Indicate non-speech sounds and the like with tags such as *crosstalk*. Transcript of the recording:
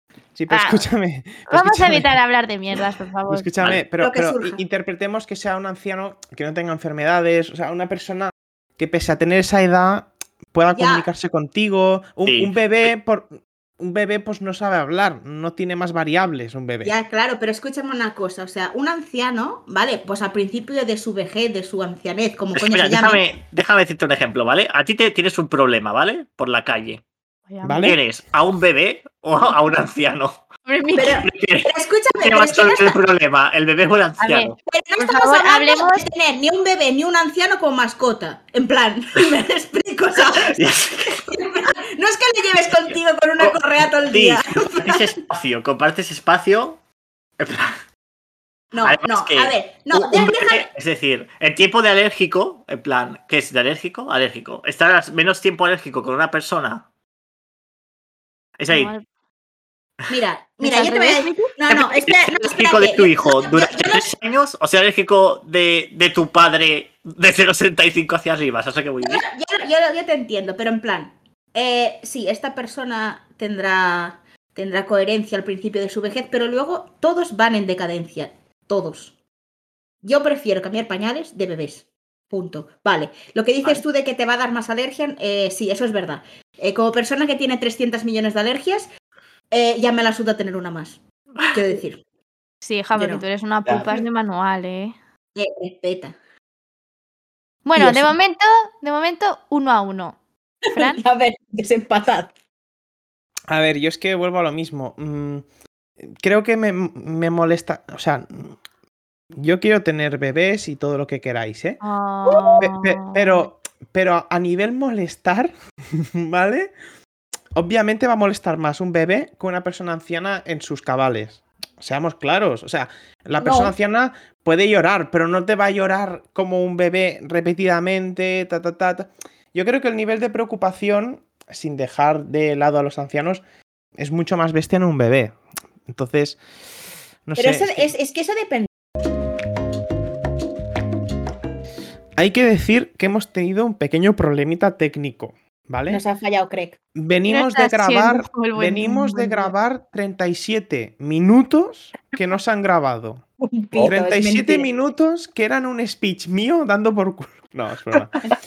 sí, pero Ah. *laughs* escúchame. pero Vamos a escúchame, evitar hablar de mierdas, por favor. Escúchame, Vale. pero, Lo que pero surja. i- interpretemos que sea un anciano que no tenga enfermedades, o sea, una persona que pese a tener esa edad pueda Ya. comunicarse contigo. Un, Sí. un bebé, por, un bebé pues no sabe hablar, no tiene más variables un bebé. Ya, claro, pero escúchame una cosa, o sea, un anciano, ¿vale? Pues al principio de su vejez, de su ancianez, como Pues coño Espera, se llame. déjame, déjame decirte un ejemplo, ¿vale? A ti te tienes un problema, ¿ale? Por la calle. ¿Vale? ¿Tienes a un bebé o a un anciano? Hombre, Miki, Pero, ¿Tienes pero escúchame, que pero es que no, resolver el está- problema? ¿El bebé o el anciano? pero no por estamos favor, hablando hablemos- de tener ni un bebé ni un anciano como mascota. En plan, *laughs* me explico, ¿sabes? No es que le lleves contigo con una Oh, correa todo el Sí, día. compartes espacio, compartes espacio. En plan, No, además no, que a ver, no, un- un de- bebé, déjame- es decir, el tiempo de alérgico, en plan, ¿qué es de alérgico? Alérgico. Estarás menos tiempo alérgico con una persona. Es ahí. igual- Mira, ¿Es mira, al yo te voy a revés, decir. No, *laughs* no, espera, no, ¿Eres alérgico de espérate, tu yo- hijo yo- durante yo no- tres años o sea alérgico de, de tu padre de 0,65 hacia arriba? ¿Sabes a qué voy a decir? yo, yo- yo te entiendo, pero en plan, eh, sí, esta persona tendrá, tendrá coherencia al principio de su vejez, pero luego todos van en decadencia, todos. Yo prefiero cambiar pañales de bebés. Punto. Vale. Lo que dices Vale. tú de que te va a dar más alergia, eh, sí, eso es verdad. Eh, como persona que tiene 300 millones de alergias, eh, ya me la suda tener una más. Quiero decir, *laughs* Sí, hija, porque no. tú eres una Ya. pulpa es de manual, ¿eh? eh, respeta. Bueno, eso. de momento, de momento, uno a uno. Fran, *laughs* A ver, desempatad. A ver, yo es que vuelvo a lo mismo. Mm, creo que me, me molesta, o sea, yo quiero tener bebés y todo lo que queráis, ¿eh? Pe- pe- Oh. pero, pero a nivel molestar, *laughs* ¿vale? Obviamente va a molestar más un bebé que una persona anciana en sus cabales. Seamos claros. O sea, la persona No. anciana puede llorar, pero no te va a llorar como un bebé repetidamente, ta, ta, ta, ta. Yo creo que el nivel de preocupación, sin dejar de lado a los ancianos, es mucho más bestia en un bebé. Entonces, No Pero eso- sé, es que- es, es que eso depende. Hay que decir que hemos tenido un pequeño problemita técnico, ¿vale? Nos ha fallado, Craig. Venimos de estás siendo grabar, como el buen- venimos de buen día. grabar 37 minutos que nos han grabado. Un pito, es 37 mentira. minutos que eran un speech mío dando por culo. No, es *laughs* broma.